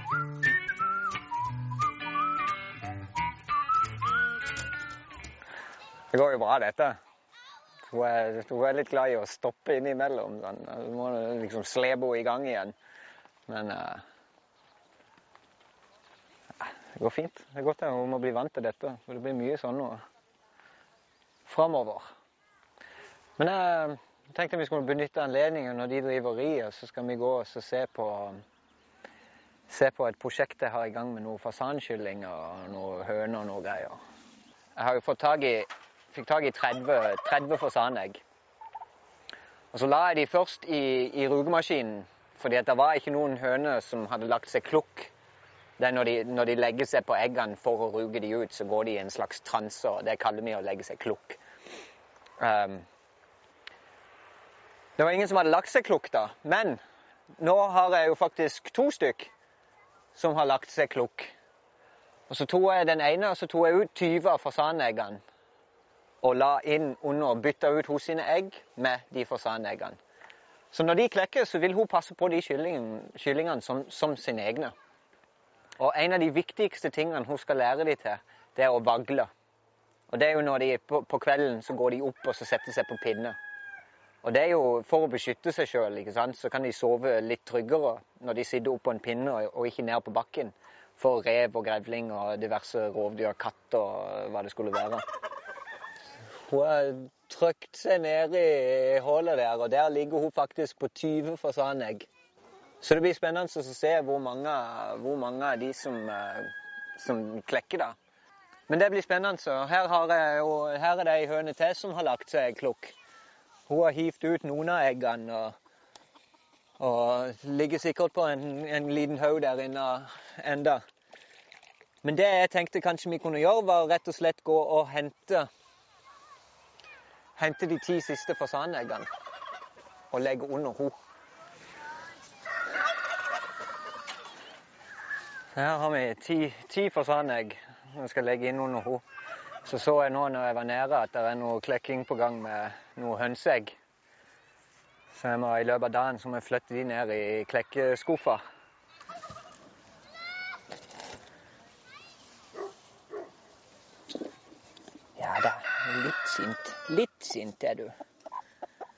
Det går jo bra, dette. Hun er, hun er litt glad i å stoppe innimellom. Sånn. Du må liksom slepe henne i gang igjen. Men uh, det går fint. Det er godt at hun må bli vant til dette. For det blir mye sånn nå framover. Men jeg tenkte vi skulle benytte anledningen når de driver rier, så skal vi gå og se på, se på et prosjekt jeg har i gang med noe fasankyllinger og noe høner og noe greier. Jeg har jo fått tak i fikk tak i 30, 30 fasanegg. Og så la jeg de først i, i rugemaskinen, fordi det var ikke noen høner som hadde lagt seg klukk. Det er når de, når de legger seg på eggene for å ruge de ut, så går de i en slags transe. og Det kaller vi å legge seg klukk. Um, det var ingen som hadde lagt seg klukk da, men nå har jeg jo faktisk to stykk som har lagt seg klukk. Og Så tok jeg den ene og så tok jeg ut 20 av fasaneggene og la inn under og bytte ut hos sine egg med de fasaneggene. Så når de klekker, så vil hun passe på de kyllingene, som, som sine egne. Og en av de viktigste tingene hun skal lære de til, det er å vagle. Og det er jo når de på, på kvelden så går de opp og så setter seg på pinne. Og det er jo for å beskytte seg sjøl, så kan de sove litt tryggere når de sitter oppå en pinne og, ikke ned på bakken. For rev og grevling og diverse rovdyr, katt og hva det skulle være. Hun har trykt seg ned i hullet der, og der ligger hun faktisk på 20 fasanegg. Så det blir spennende å se hvor mange, hvor mange av de som, eh, som klekker, da. Men det blir spennende. Her, jeg her er det ei høne til som har lagt seg klukk. Hun har hivd ut noen av eggene og, og ligger sikkert på en, en liten haug der inne enda. Men det jeg tenkte kanskje vi kunne gjøre, var rett og slett gå og hente hente de ti siste fasaneggene og legge under henne. Her har vi ti, ti fasanegg vi skal legge inn under henne. Så så jeg nå når jeg var nede at det er noe klekking på gang med noe hønseegg. Så jeg må, i løpet av dagen så må jeg flytte de ned i klekkeskuffa. Ja da, litt sint. Litt sint er du.